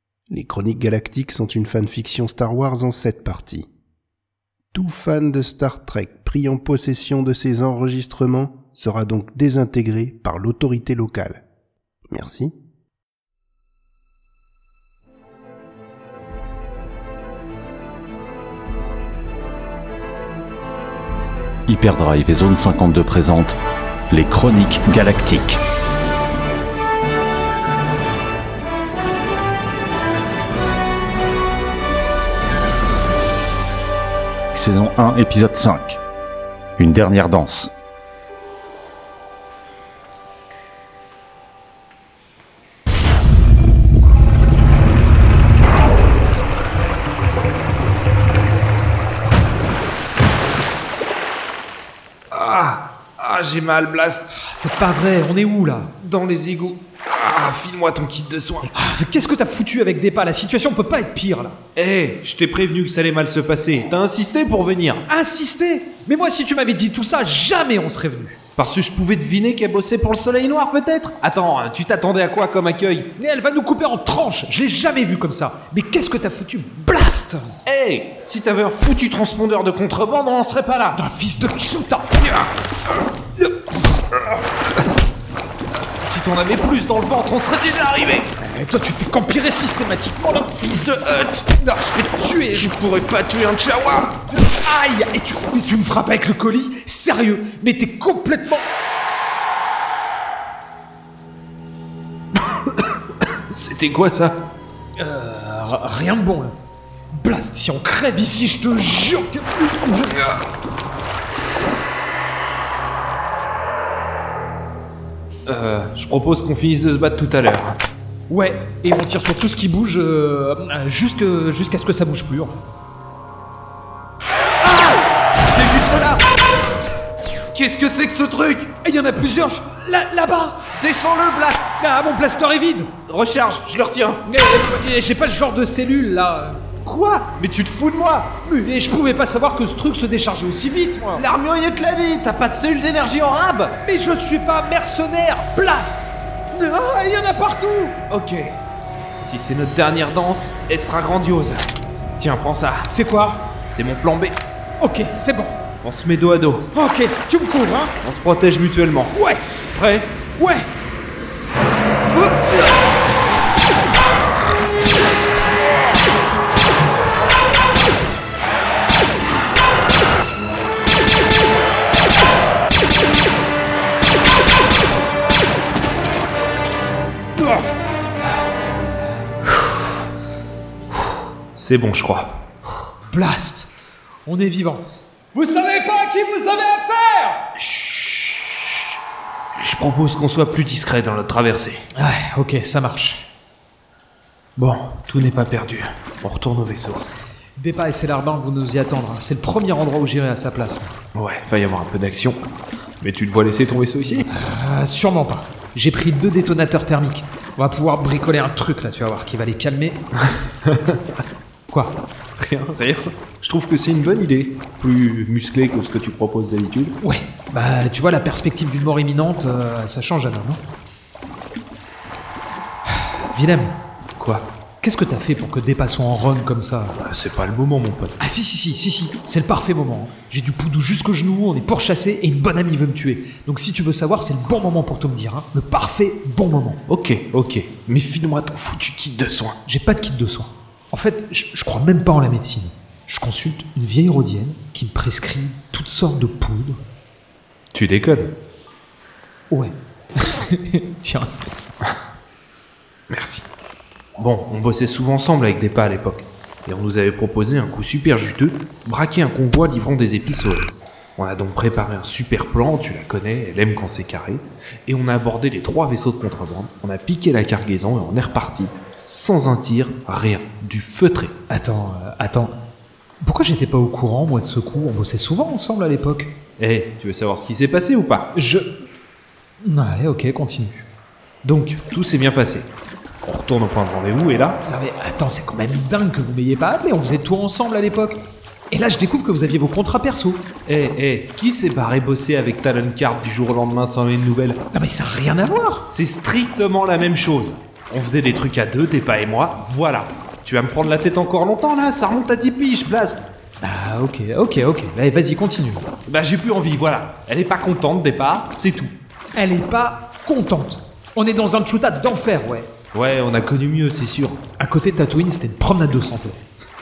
Les Chroniques Galactiques sont une fanfiction Star Wars en sept parties. Tout fan de Star Trek pris en possession de ces enregistrements sera donc désintégré par l'autorité locale. Merci. Hyperdrive et Zone 52 présentent les Chroniques Galactiques. Saison 1, épisode 5. Une dernière danse. Ah Ah, j'ai mal, Blast Ah, C'est pas vrai, on est où là Dans les égouts Ah, file-moi ton kit de soins Ah, Qu'est-ce que t'as foutu avec des pas La situation peut pas être pire là Eh, je t'ai prévenu que ça allait mal se passer. T'as insisté pour venir Insister Mais moi, si tu m'avais dit tout ça, jamais on serait venu Parce que je pouvais deviner qu'elle bossait pour le Soleil Noir, peut-être Attends, hein, tu t'attendais à quoi comme accueil Mais elle va nous couper en tranches Je l'ai jamais vu comme ça Mais qu'est-ce que t'as foutu Blast Eh Si t'avais un foutu transpondeur de contrebande, on en serait pas là Un fils de chuta Si t'en avais plus dans le ventre, on serait déjà arrivé Et Eh, toi, tu fais qu'empirer systématiquement là Fils de Hutch Ah, Je vais te tuer Je pourrais pas tuer un Chihuahua Aïe Et tu, et tu me frappes avec le colis Sérieux Mais t'es complètement... C'était quoi ça Euh, r- rien de bon là Blast, si on crève ici, je te jure que... Euh, je propose qu'on finisse de se battre tout à l'heure. Ouais, et on tire sur tout ce qui bouge euh, euh, jusque- jusqu'à ce que ça bouge plus en fait. C'est juste là Qu'est-ce que c'est que ce truc Et il y en a plusieurs je- là- là-bas Descends-le, Blast Ah mon plaster est vide Recharge, je le retiens Mais, mais j'ai pas le genre de cellule là Quoi Mais tu te fous de moi Mais je pouvais pas savoir que ce truc se déchargeait aussi vite moi L'armurier te l'a dit, t'as pas de cellule d'énergie en rab Mais je suis pas mercenaire Blast Ah, il y en a partout Ok. Si c'est notre dernière danse, elle sera grandiose. Tiens, prends ça. C'est quoi C'est mon plan B. Ok, c'est bon. On se met dos à dos. Ok, tu me couvres, hein On se protège mutuellement. Ouais Prêt Ouais Feu C'est bon, je crois. Blast On est vivant. Vous savez pas à qui vous avez affaire Je propose qu'on soit plus discret dans la traversée. Ouais, ok, ça marche. Bon, tout n'est pas perdu. On retourne au vaisseau. Dépa et Célarbin vont nous y attendre. hein. C'est le premier endroit où j'irai à sa place. moi. Ouais, va y avoir un peu d'action. Mais tu le vois laisser ton vaisseau ici Ah, sûrement pas. J'ai pris deux détonateurs thermiques. On va pouvoir bricoler un truc là, tu vas voir, qui va les calmer. Quoi Rien, rien. Je trouve que c'est une bonne idée. Plus musclé que ce que tu proposes d'habitude. Ouais. Bah, tu vois, la perspective d'une mort imminente, euh, ça change Anna, non Willem, Quoi qu'est-ce que t'as fait pour que dépassons en run comme ça Bah, C'est pas le moment, mon pote. Ah si si si si si, c'est le parfait moment. hein. J'ai du poudou jusqu'au genou, on est pourchassé et une bonne amie veut me tuer. Donc si tu veux savoir, c'est le bon moment pour te me dire, hein. le parfait bon moment. Ok, ok. Mais file-moi ton foutu kit de soins. J'ai pas de kit de soins. En fait, je, je crois même pas en la médecine. Je consulte une vieille rhodienne qui me prescrit toutes sortes de poudres. Tu déconnes Ouais. Tiens. Merci. Bon, on bossait souvent ensemble avec des pas à l'époque. Et on nous avait proposé un coup super juteux, braquer un convoi livrant des épices au lait. On a donc préparé un super plan, tu la connais, elle aime quand c'est carré. Et on a abordé les trois vaisseaux de contrebande, on a piqué la cargaison et on est reparti. Sans un tir, rien. Du feutré. Attends, euh, attends. Pourquoi j'étais pas au courant, moi, de ce coup On bossait souvent ensemble à l'époque. Eh, tu veux savoir ce qui s'est passé ou pas Je. Ah Ouais, ok, continue. Donc, tout s'est bien passé. On retourne au point de rendez-vous et là, Non mais attends, c'est quand même dingue que vous m'ayez pas appelé, on faisait tout ensemble à l'époque. Et là, je découvre que vous aviez vos contrats perso. eh, eh, qui s'est barré bosser avec Talon Card du jour au lendemain sans les nouvelles Non mais ça n'a rien à voir C'est strictement la même chose. On faisait des trucs à deux, Tepa et moi. Voilà. Tu vas me prendre la tête encore longtemps là, ça remonte à 10 piges, Blast. Ah, ok, ok, ok. Allez, vas-y, continue. Bah j'ai plus envie, voilà. Elle est pas contente, Tepa, c'est tout. Elle est pas contente. On est dans un chuta d'enfer, ouais. Ouais, on a connu mieux, c'est sûr. À côté de Tatooine, c'était une promenade de santé.